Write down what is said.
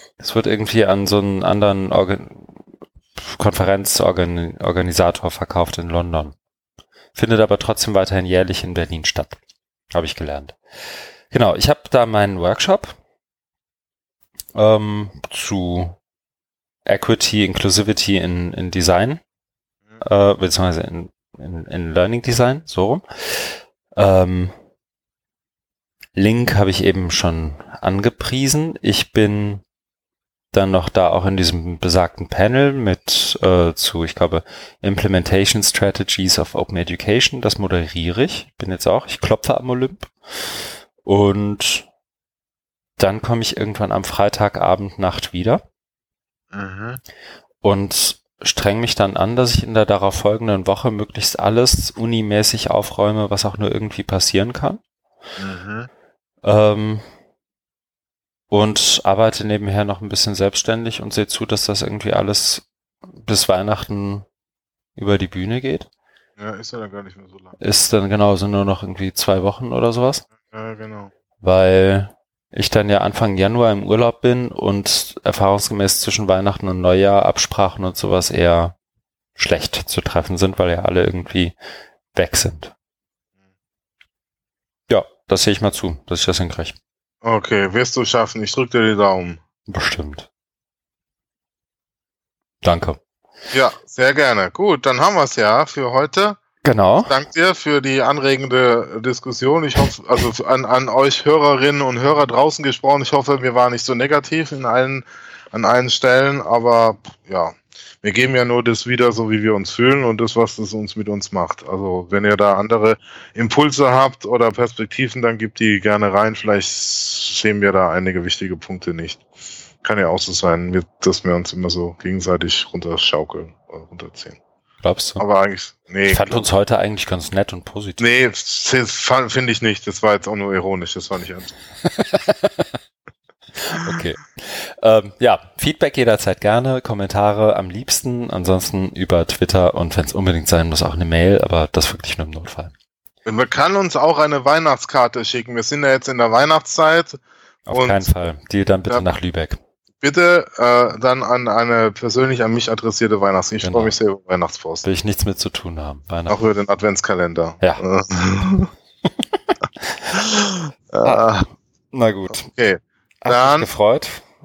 Das wird irgendwie an so einen anderen Organ Konferenzorganisator verkauft in London. Findet aber trotzdem weiterhin jährlich in Berlin statt. Habe ich gelernt. Genau, ich habe da meinen Workshop ähm, zu Equity, Inclusivity in, in Design, mhm. äh, beziehungsweise in, in, in Learning Design, so rum. Ähm, Link habe ich eben schon angepriesen. Ich bin dann noch da auch in diesem besagten Panel mit äh, zu, ich glaube, Implementation Strategies of Open Education. Das moderiere ich. Bin jetzt auch, ich klopfe am Olymp. Und dann komme ich irgendwann am Freitagabend Nacht wieder. Mhm. Und streng mich dann an, dass ich in der darauf folgenden Woche möglichst alles unimäßig aufräume, was auch nur irgendwie passieren kann. Mhm. Ähm, und arbeite nebenher noch ein bisschen selbstständig und sehe zu, dass das irgendwie alles bis Weihnachten über die Bühne geht. Ja, ist ja dann gar nicht mehr so lang. Ist dann genau, sind nur noch irgendwie zwei Wochen oder sowas. Ja, genau. Weil ich dann ja Anfang Januar im Urlaub bin und erfahrungsgemäß zwischen Weihnachten und Neujahr Absprachen und sowas eher schlecht zu treffen sind, weil ja alle irgendwie weg sind. Das sehe ich mal zu, dass ich das hinkriege. Okay, wirst du schaffen. Ich drücke dir die Daumen. Bestimmt. Danke. Ja, sehr gerne. Gut, dann haben wir es ja für heute. Genau. Danke dir für die anregende Diskussion. Ich hoffe, also an, an euch Hörerinnen und Hörer draußen gesprochen, ich hoffe, wir waren nicht so negativ in allen, an allen Stellen, aber ja, wir geben ja nur das wieder, so wie wir uns fühlen und das, was das uns mit uns macht. Also wenn ihr da andere Impulse habt oder Perspektiven, dann gebt die gerne rein. Vielleicht sehen wir da einige wichtige Punkte nicht. Kann ja auch so sein, dass wir uns immer so gegenseitig runterschaukeln oder runterziehen. Glaubst du? Aber eigentlich, nee. Ich fand uns heute eigentlich ganz nett und positiv. Nee, finde ich nicht. Das war jetzt auch nur ironisch. Das war nicht ernst. okay. Ähm, ja, Feedback jederzeit gerne, Kommentare am liebsten, ansonsten über Twitter und wenn es unbedingt sein muss, auch eine Mail, aber das wirklich nur im Notfall. Man kann uns auch eine Weihnachtskarte schicken. Wir sind ja jetzt in der Weihnachtszeit. Auf keinen Fall. Die dann bitte ja, nach Lübeck. Bitte äh, dann an eine persönlich an mich adressierte Weihnachts. Ich genau. freue mich sehr über Weihnachtspost. Will ich nichts mit zu tun haben. Auch über den Adventskalender. Ja. ah, na gut. Okay. Dann gefreut.